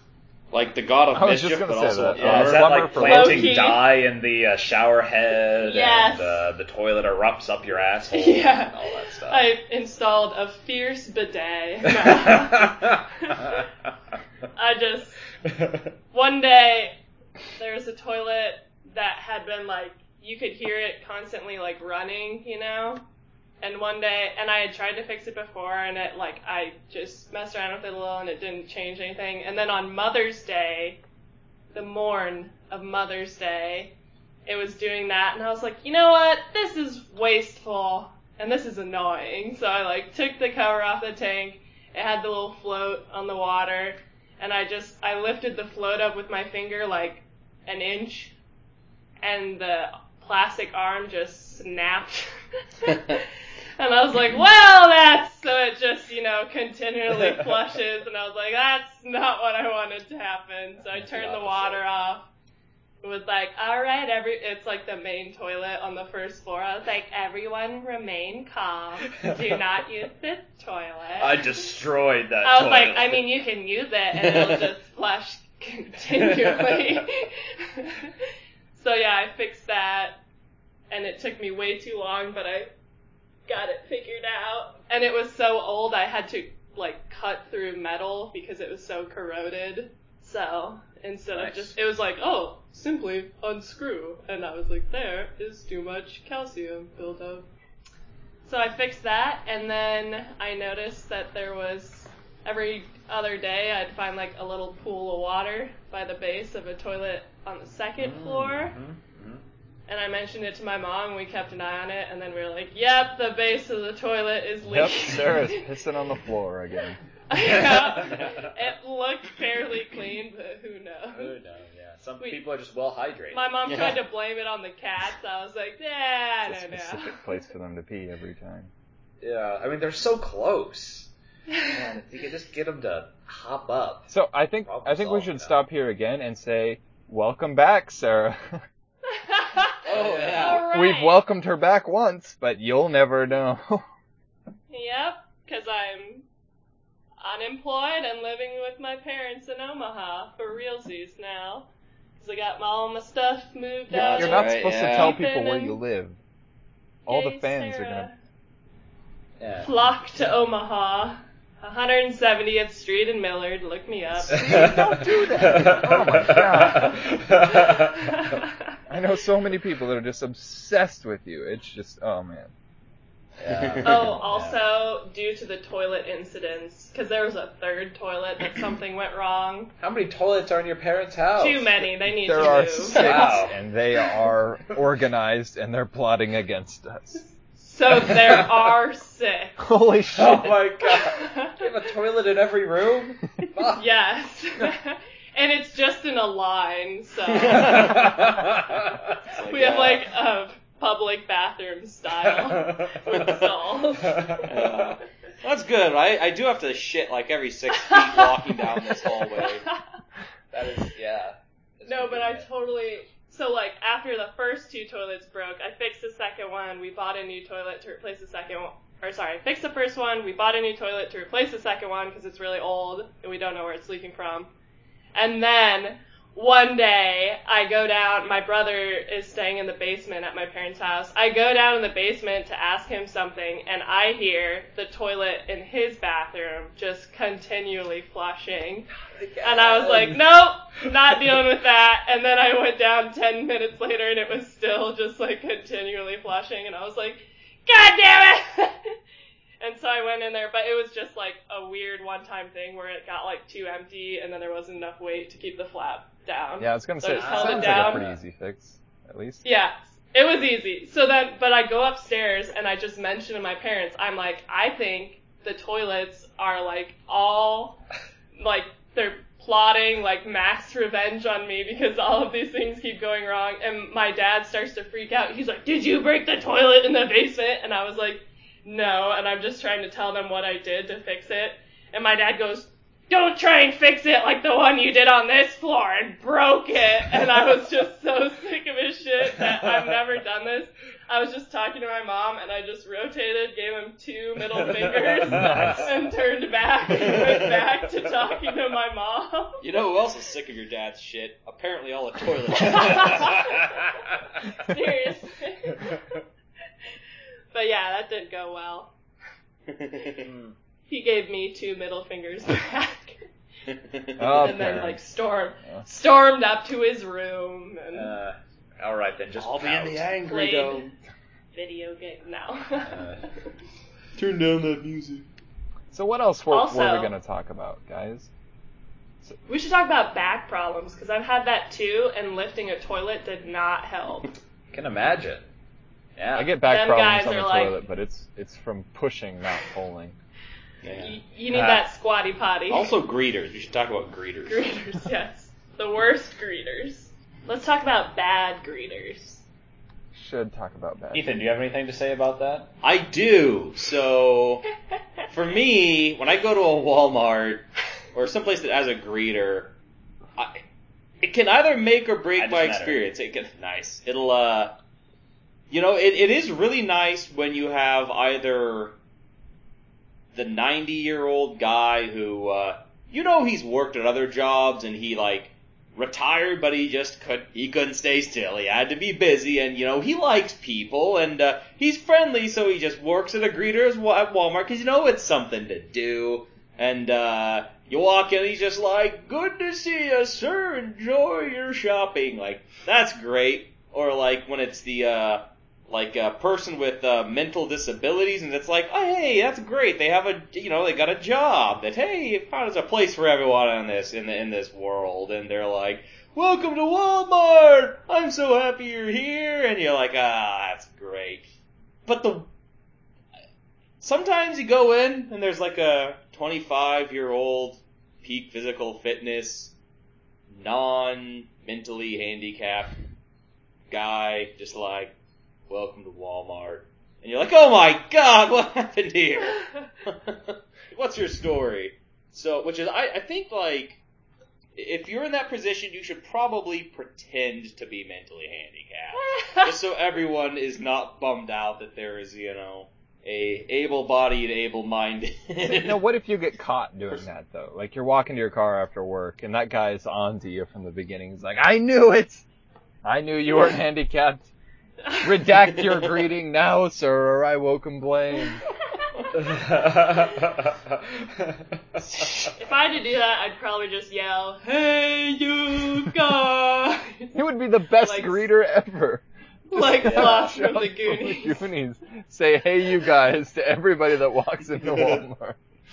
Like the god I of was just mischief, gonna but say also that. a Yeah, Yeah, plumber. is Uh, that plumber like for planting Loki. dye in the uh, shower head Yes. and uh, the toilet erupts up your asshole Yeah. and all that stuff? I've installed a fierce bidet. I just one day there was a toilet that had been like you could hear it constantly like running, you know. And one day, and I had tried to fix it before, and it like I just messed around with it a little, and it didn't change anything. And then on Mother's Day, the morn of Mother's Day, it was doing that, and I was like, you know what? This is wasteful, and this is annoying. So I like took the cover off the tank. It had the little float on the water, and I just I lifted the float up with my finger like an inch, and the plastic arm just snapped. And I was like, well, that's so it just, you know, continually flushes. And I was like, that's not what I wanted to happen. So I That's turned the the water off. It was like, all right, every, it's like the main toilet on the first floor. I was like, everyone remain calm. Do not use this toilet. I destroyed that. I was like, toilet. I mean, you can use it and it'll just flush continually. so yeah, I fixed that, and it took me way too long, but I got it figured out. And it was so old, I had to like cut through metal because it was so corroded. So instead Nice. of just, it was like, oh, simply unscrew, and I was like, there is too much calcium built up. So I fixed that, and then I noticed that there was every other day I'd find like a little pool of water by the base of a toilet on the second floor. Mhm, mhm. And I mentioned it to my mom, and we kept an eye on it, and then we were like, "Yep, the base of the toilet is leaking." Yep, Sarah is pissing on the floor again. Yeah. it looked fairly clean, but who knows? Who knows, yeah. Some We- people are just well hydrated. My mom Yeah. tried to blame it on the cats. I was like, "Yeah, It's a I don't specific know." place for them to pee every time. Yeah, I mean they're so close. Oh, Man, if you could just get them to hop up. So I think Problem I think we solved should now. stop here again and say welcome back, Sarah. Oh, yeah. All right. We've welcomed her back once, but you'll never know. Yep, because I'm unemployed and living with my parents in Omaha for realsies now. Because I got all my stuff moved Yeah, out. You're that's not right, supposed yeah. to tell people where Ethan you and live. All the Hey, fans Sarah. are gonna Yeah. flock to Omaha. 170th Street in Millard. Look me up. Don't do that. Oh my god. I know so many people that are just obsessed with you. It's just, oh man. oh, also due to the toilet incidents, because there was a third toilet that something went wrong. How many toilets are in your parents' Oh, house? Too many. They need There to are move. six, Wow. and they are organized, and they're plotting against us. So there are six. Holy Oh shit! my god. You have a toilet in every room? Fuck. Yes. and it's just in a line, so Oh we have like a public bathroom style stall. Yeah. That's good. I, I do have to shit like every six feet walking down this hallway. That is, yeah. no, but I totally so like after the first two toilets broke, I fixed the second one. We bought a new toilet to replace the second one. Or sorry, I fixed the first one. We bought a new toilet to replace the second one because it's really old and we don't know where it's leaking from. And then one day I go down, my brother is staying in the basement at my parents' house. I go down in the basement to ask him something, and I hear the toilet in his bathroom just continually flushing. And I was like, nope, not dealing with that. And then I went down 10 minutes later and it was still just like continually flushing. And I was like, God damn it! and so I went in there, but it was just like a weird one time thing where it got like too empty and then there wasn't enough weight to keep the flap down. Yeah, I was gonna So say I it just held sounds it like a down. pretty easy fix, at least. Yeah, it was easy. So then, but I go upstairs and I just mention to my parents, I'm like, I think the toilets are like all, like they're plotting like mass revenge on me because all of these things keep going wrong. And my dad starts to freak out. He's like, Did you break the toilet in the basement? And I was like, No. And I'm just trying to tell them what I did to fix it. And my dad goes, don't try and fix it like the one you did on this floor and broke it. And I was just so sick of his shit that I've never done this. I was just talking to my mom and I just rotated, gave him two middle fingers, Nice. and turned back and went back to talking to my mom. You know who else is sick of your dad's shit? Apparently, all the toilets. Seriously. But yeah, that didn't go well. Hmm. He gave me two middle fingers back. Oh, and then like parents. storm Yeah. stormed up to his room and Uh, all right then, just I'll be pout. in the angry Played. dome. video game now. Uh, Turn down that music. So what else were, were Also- we gonna talk about, guys? We should talk about back problems because I've had that too, and lifting a toilet did not help. can imagine. Yeah. I get back Them problems guys on the are like- toilet, but it's it's from pushing, not pulling. You, Yeah. you need Ah. that squatty potty. Also, greeters. We should talk about greeters. greeters, yes, the worst greeters. Let's talk about bad greeters. Should talk about that. Ethan, do you have anything to say about that? I do. So, for me, when I go to a Walmart or someplace that has a greeter, I, it can either make or I break just my met her. experience. It can nice. It'll uh, you know, it, it is really nice when you have either the ninety year old guy who uh, you know he's worked at other jobs and he like retired, but he just could he couldn't stay still. He had to be busy, and you know he likes people, and uh, he's friendly, so he just works at a greeter as wa- at Walmart because you know it's something to do. And uh, you walk in, he's just like, "Good to see you, sir. Enjoy your shopping." Like that's great. Or like when it's the uh, like a person with uh, mental disabilities, and it's like, "Oh, hey, that's great. They have a you know they got a job. That hey, there's a place for everyone in this in the, in this world." And they're like, "Welcome to Walmart. I'm so happy you're here." And you're like, "Ah, that's great." But the sometimes you go in and there's like a 25 year old peak physical fitness non mentally handicapped guy just like welcome to walmart and you're like oh my god what happened here What's your story? So, which is, I, I think, like, if you're in that position, you should probably pretend to be mentally handicapped. just so everyone is not bummed out that there is, you know, a able-bodied, able-minded. now, what if you get caught doing that though? Like you're walking to your car after work, and that guy's on to you from the beginning. He's like, "I knew it. I knew you weren't handicapped. Redact your greeting now, sir, or I will complain." if I had to do that, I'd probably just yell, "Hey, you guys!" He would be the best Like- greater greeter ever. like Yeah. Flash from From the Goonies. Goonies. Say, "Hey, you guys!" to everybody that walks into Walmart.